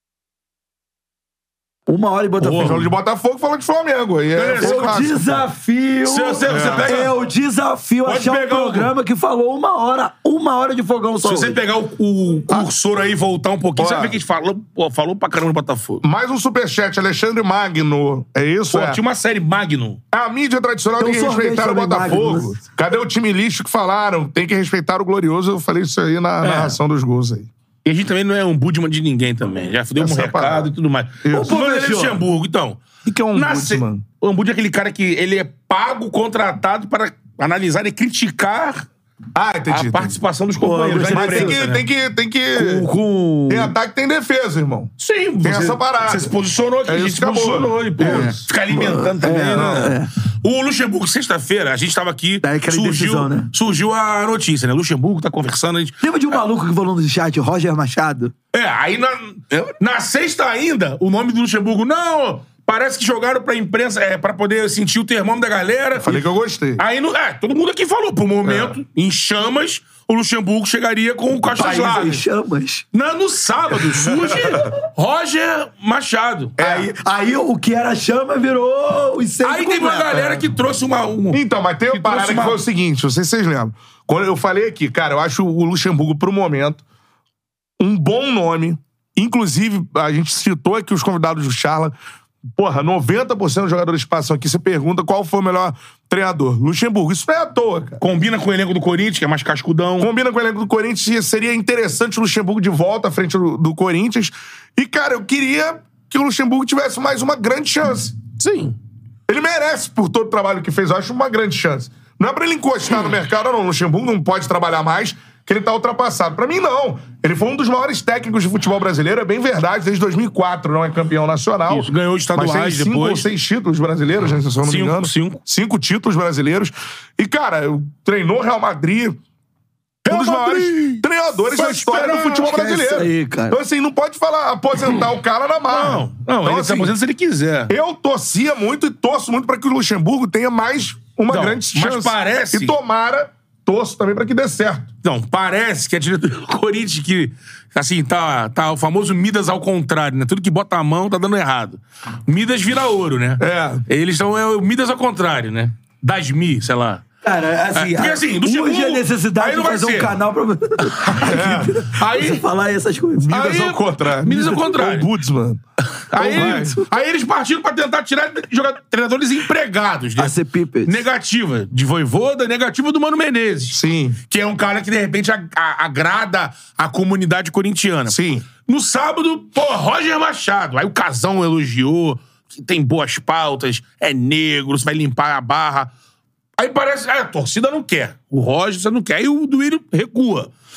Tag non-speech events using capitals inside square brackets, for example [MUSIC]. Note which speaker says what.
Speaker 1: Uma hora e Botafogo.
Speaker 2: Falando de Botafogo, falando de Flamengo. Aí é,
Speaker 3: É,
Speaker 2: foi
Speaker 3: eu
Speaker 1: Eu
Speaker 2: clássico.
Speaker 1: desafio.
Speaker 3: Se você- você pega-
Speaker 1: Eu desafio
Speaker 3: Pode
Speaker 1: achar um
Speaker 3: pegar um-
Speaker 1: programa que falou uma hora, uma hora de fogão só.
Speaker 3: Se você
Speaker 1: hoje.
Speaker 3: pegar o, o cursor aí e voltar um pouquinho,
Speaker 2: Ó.
Speaker 3: você vai ver que a gente falou, pô, falou pra caramba do Botafogo.
Speaker 2: Mais um superchat. Alexandre Magno. É isso?
Speaker 3: Pô,
Speaker 2: é.
Speaker 3: tinha uma série Magnum.
Speaker 2: A mídia tradicional
Speaker 1: Tem
Speaker 2: tem que
Speaker 1: um sorvete
Speaker 2: respeitar o
Speaker 1: sobre
Speaker 2: Botafogo.
Speaker 1: Magno, né?
Speaker 2: Cadê o time lixo que falaram? Tem que respeitar o glorioso. Eu falei isso aí na narração dos gols aí.
Speaker 3: E a gente também não é um budman de ninguém também. Já deu um
Speaker 2: Essa é a parada.
Speaker 3: recado e tudo mais.
Speaker 2: Isso.
Speaker 3: O povo é
Speaker 1: Professor.
Speaker 3: Luxemburgo, então.
Speaker 2: O que é um
Speaker 3: Na se-
Speaker 2: ombudsman?
Speaker 3: O Hambúrguer é aquele cara que ele é pago, contratado para analisar e criticar
Speaker 2: Ah, entendi.
Speaker 3: a
Speaker 2: entendi.
Speaker 3: participação dos
Speaker 1: eu
Speaker 3: companheiros. da
Speaker 1: gostei
Speaker 2: Mas tem
Speaker 3: imprensa,
Speaker 2: que,
Speaker 3: né?
Speaker 2: tem que, tem que...
Speaker 1: Com- com-
Speaker 2: Tem ataque, tem defesa, irmão.
Speaker 3: Sim,
Speaker 2: Tem essa parada.
Speaker 3: Você se posicionou aqui,
Speaker 2: É
Speaker 3: a gente
Speaker 2: isso,
Speaker 3: se
Speaker 2: acabou.
Speaker 3: posicionou e, pô,
Speaker 2: É.
Speaker 3: ficar alimentando também,
Speaker 1: não,
Speaker 3: né? O Luxemburgo, sexta-feira, a gente tava aqui.
Speaker 2: É
Speaker 1: Daí aquela
Speaker 3: surgiu,
Speaker 1: indecisão, né?
Speaker 3: surgiu a notícia, né? Luxemburgo tá conversando, a gente.
Speaker 1: Lembra de um maluco que falou no chat, Roger Machado?
Speaker 3: É, aí na, na sexta ainda, o nome do Luxemburgo, não, parece que jogaram pra imprensa, é, pra poder sentir o termômetro da galera.
Speaker 2: Falei É. que eu gostei.
Speaker 3: Aí, no, é, todo mundo aqui falou, por um momento, em chamas, o Luxemburgo chegaria com o Costas
Speaker 1: País em
Speaker 3: Largas.
Speaker 1: chamas.
Speaker 3: Na, no sábado
Speaker 2: [LAUGHS]
Speaker 3: surge Roger Machado.
Speaker 2: É,
Speaker 1: Aí, aí o que era chama virou os seis
Speaker 3: É. Aí teve uma
Speaker 2: é?
Speaker 1: completa.
Speaker 3: galera que trouxe uma. Um,
Speaker 2: Então, mas tem uma
Speaker 3: Que
Speaker 2: parada
Speaker 3: trouxe
Speaker 2: que
Speaker 3: uma-
Speaker 2: foi o seguinte, não sei se vocês lembram. Quando eu falei aqui, cara, eu acho o Luxemburgo, pro momento, um bom nome. Inclusive, a gente citou aqui os convidados do Charla. Porra, 90% dos jogadores que passam aqui, você pergunta qual foi o melhor treinador. Luxemburgo, isso não é à toa, cara.
Speaker 3: combina com o elenco do Corinthians, que é mais cascudão.
Speaker 2: Então, Combina com o elenco do Corinthians, seria interessante o Luxemburgo de volta à frente do, do Corinthians. E, cara, eu queria que o Luxemburgo tivesse mais uma grande chance.
Speaker 3: Sim.
Speaker 2: Ele merece por todo o trabalho que fez, eu acho uma grande chance. Não é pra ele encostar no mercado, não. O Luxemburgo não pode trabalhar mais, que ele tá ultrapassado. Pra mim, não. Ele foi um dos maiores técnicos de futebol brasileiro, é bem verdade, desde 2004, não é campeão nacional.
Speaker 3: Isso, ganhou estaduais
Speaker 2: Mas tem cinco
Speaker 3: depois.
Speaker 2: ou seis títulos brasileiros, né, se eu não
Speaker 3: Cinco,
Speaker 2: me engano.
Speaker 3: cinco.
Speaker 2: Cinco títulos brasileiros. E, cara, eu- treinou o Real Madrid, um dos
Speaker 3: Real
Speaker 2: maiores
Speaker 3: Madrid!
Speaker 2: treinadores da
Speaker 3: Vai
Speaker 2: história do
Speaker 3: esperar,
Speaker 2: futebol
Speaker 1: esquece
Speaker 2: brasileiro.
Speaker 1: aí, cara.
Speaker 2: Então, assim, não pode falar aposentar o cara na marra.
Speaker 3: Não, não,
Speaker 2: então,
Speaker 3: ele se
Speaker 2: assim,
Speaker 3: aposenta se ele quiser.
Speaker 2: eu torcia muito e torço muito pra que o Luxemburgo tenha mais uma
Speaker 3: Não,
Speaker 2: grande
Speaker 3: mas
Speaker 2: chance.
Speaker 3: parece-
Speaker 2: E tomara, torço também pra que dê certo.
Speaker 3: Então, parece que a diretoria do Corinthians que, assim, tá, tá o famoso Midas ao contrário, né? Tudo que bota a mão tá dando errado. Midas vira ouro, né?
Speaker 2: É.
Speaker 3: Eles estão, é o Midas ao contrário, né? Das Mi, sei lá.
Speaker 1: Cara, assim,
Speaker 3: É, porque, assim, do
Speaker 1: hoje
Speaker 3: Luxemburgo,
Speaker 1: a necessidade
Speaker 3: aí
Speaker 1: de
Speaker 3: não vai
Speaker 1: fazer um
Speaker 3: ser.
Speaker 1: canal pra
Speaker 2: É.
Speaker 1: você [LAUGHS]
Speaker 3: Aí,
Speaker 1: falar essas coisas.
Speaker 2: Midas ao contrário.
Speaker 3: Midas ao contrário.
Speaker 2: Ombudsman.
Speaker 3: aí,
Speaker 2: Vai.
Speaker 3: aí eles partiram pra tentar tirar jogadores, treinadores empregados, né?
Speaker 1: A ser pipes.
Speaker 3: Negativa de Voivoda, negativa do Mano Menezes.
Speaker 2: Sim.
Speaker 3: Que é um cara que, de repente, a- a- agrada a comunidade corintiana.
Speaker 2: Sim.
Speaker 3: No sábado, pô, Roger Machado. Aí o Casão elogiou, que tem boas pautas, é negro, você vai limpar a barra. Aí parece, ah, a torcida não quer. O Roger você não quer. E o Duílio recua.